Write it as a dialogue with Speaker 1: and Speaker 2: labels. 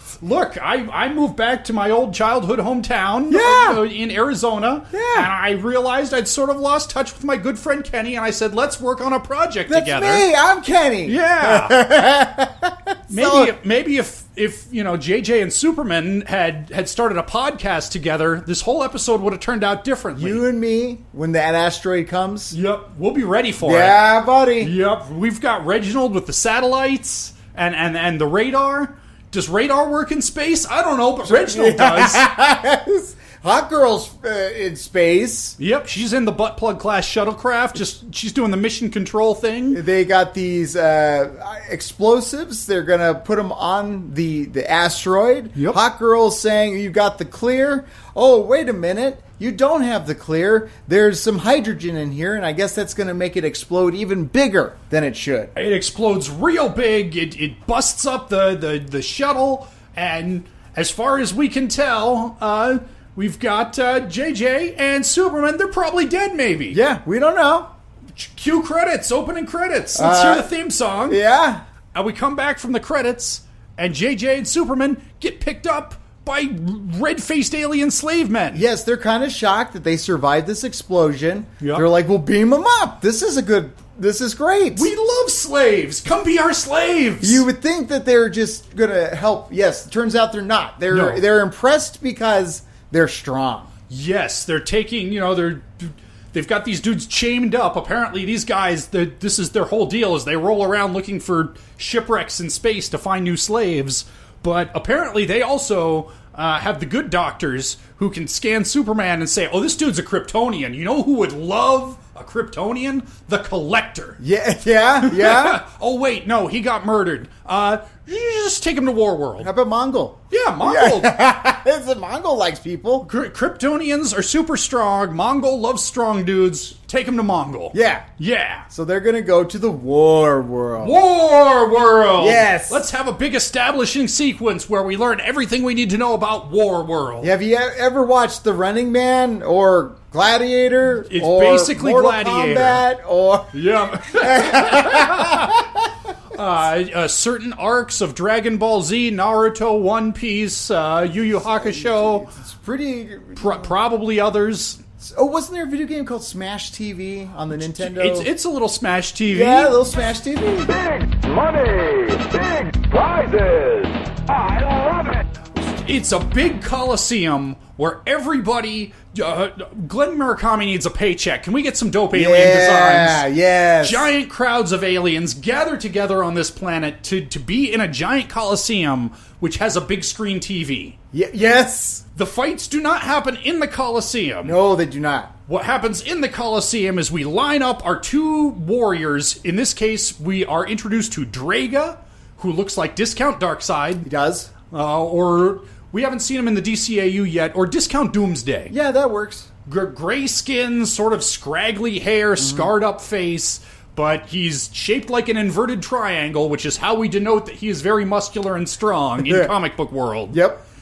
Speaker 1: Look, I, I moved back to my old childhood hometown
Speaker 2: Yeah.
Speaker 1: uh, in Arizona.
Speaker 2: Yeah.
Speaker 1: And I realized I'd sort of lost touch with my good friend Kenny, and I said, let's work on a project
Speaker 2: That's
Speaker 1: together.
Speaker 2: me. I'm Kenny.
Speaker 1: Yeah. maybe maybe if if you know JJ and Superman had had started a podcast together, this whole episode would have turned out differently.
Speaker 2: You and me when that asteroid comes.
Speaker 1: yep, we'll be ready for it.
Speaker 2: Yeah, buddy.
Speaker 1: Yep, we've got Reginald with the satellites and and and the radar. Does radar work in space? I don't know, but Reginald does.
Speaker 2: Hot girls uh, in space.
Speaker 1: Yep, she's in the butt plug class shuttlecraft. Just she's doing the mission control thing.
Speaker 2: They got these uh, explosives. They're gonna put them on the the asteroid.
Speaker 1: Yep.
Speaker 2: Hot girls saying, "You got the clear." Oh, wait a minute. you don't have the clear. There's some hydrogen in here, and I guess that's going to make it explode even bigger than it should.
Speaker 1: It explodes real big. It, it busts up the, the, the shuttle. And as far as we can tell, uh, we've got uh, JJ and Superman. They're probably dead, maybe.
Speaker 2: Yeah, we don't know.
Speaker 1: Cue credits, opening credits. Let's
Speaker 2: Uh,
Speaker 1: hear the theme song.
Speaker 2: Yeah.
Speaker 1: And we come back from the credits, and JJ and Superman get picked up by red faced alien slave men.
Speaker 2: Yes, they're kind of shocked that they survived this explosion.
Speaker 1: Yeah.
Speaker 2: They're like, "Well, beam them up. This is a good. This is great."
Speaker 1: We love slaves. Come be our slaves.
Speaker 2: you would think that they're just going to help. Yes, turns out they're not. They're
Speaker 1: No.
Speaker 2: they're impressed because they're strong.
Speaker 1: Yes, they're taking, you know, they're they've got these dudes chained up. Apparently, these guys, the- this is their whole deal is they roll around looking for shipwrecks in space to find new slaves. But apparently, they also uh, have the good doctors who can scan Superman and say, "Oh, this dude's a Kryptonian." You know who would love a Kryptonian? The Collector.
Speaker 2: Yeah, yeah, yeah.
Speaker 1: oh wait, no, he got murdered. Uh, you just take him to War World.
Speaker 2: How about Mongol?
Speaker 1: Yeah, Mongol.
Speaker 2: It's that Mongol likes people.
Speaker 1: Kry- Kryptonians are super strong. Mongol loves strong dudes. Take them to Mongol.
Speaker 2: Yeah.
Speaker 1: Yeah.
Speaker 2: So they're going to go to the war world.
Speaker 1: War World.
Speaker 2: Yes.
Speaker 1: Let's have a big establishing sequence where we learn everything we need to know about War World.
Speaker 2: Have you e- ever watched The Running Man or Gladiator?
Speaker 1: It's
Speaker 2: or
Speaker 1: basically
Speaker 2: Mortal
Speaker 1: Gladiator.
Speaker 2: Kombat or
Speaker 1: Yeah. uh, uh, certain arcs of Dragon Ball Z, Naruto, One Piece, uh, Yu Yu Hakusho,
Speaker 2: it's pretty.
Speaker 1: pro- probably others.
Speaker 2: Oh, wasn't there a video game called Smash TV on the Nintendo?
Speaker 1: It's it's a little Smash TV.
Speaker 2: yeah, little Smash TV.
Speaker 3: Big money, big prizes. I love it.
Speaker 1: It's a big coliseum where everybody. Uh, Glenn Murakami needs a paycheck. Can we get some dope alien
Speaker 2: yeah,
Speaker 1: designs?
Speaker 2: yes.
Speaker 1: Giant crowds of aliens gather together on this planet to, to be in a giant coliseum which has a big screen TV.
Speaker 2: Ye- yes.
Speaker 1: The fights do not happen in the coliseum.
Speaker 2: No, they do not.
Speaker 1: What happens in the Colosseum is we line up our two warriors. In this case, we are introduced to Draga, who looks like Discount Darkseid.
Speaker 2: He does.
Speaker 1: Uh, or we haven't seen him in the DCAU yet, or Discount Doomsday.
Speaker 2: Yeah, that works.
Speaker 1: Gr- gray skin, sort of scraggly hair,
Speaker 2: Mm-hmm.
Speaker 1: scarred up face, but he's shaped like an inverted triangle, which is how we denote that he is very muscular and strong in
Speaker 2: Yeah.
Speaker 1: comic book world.
Speaker 2: Yep.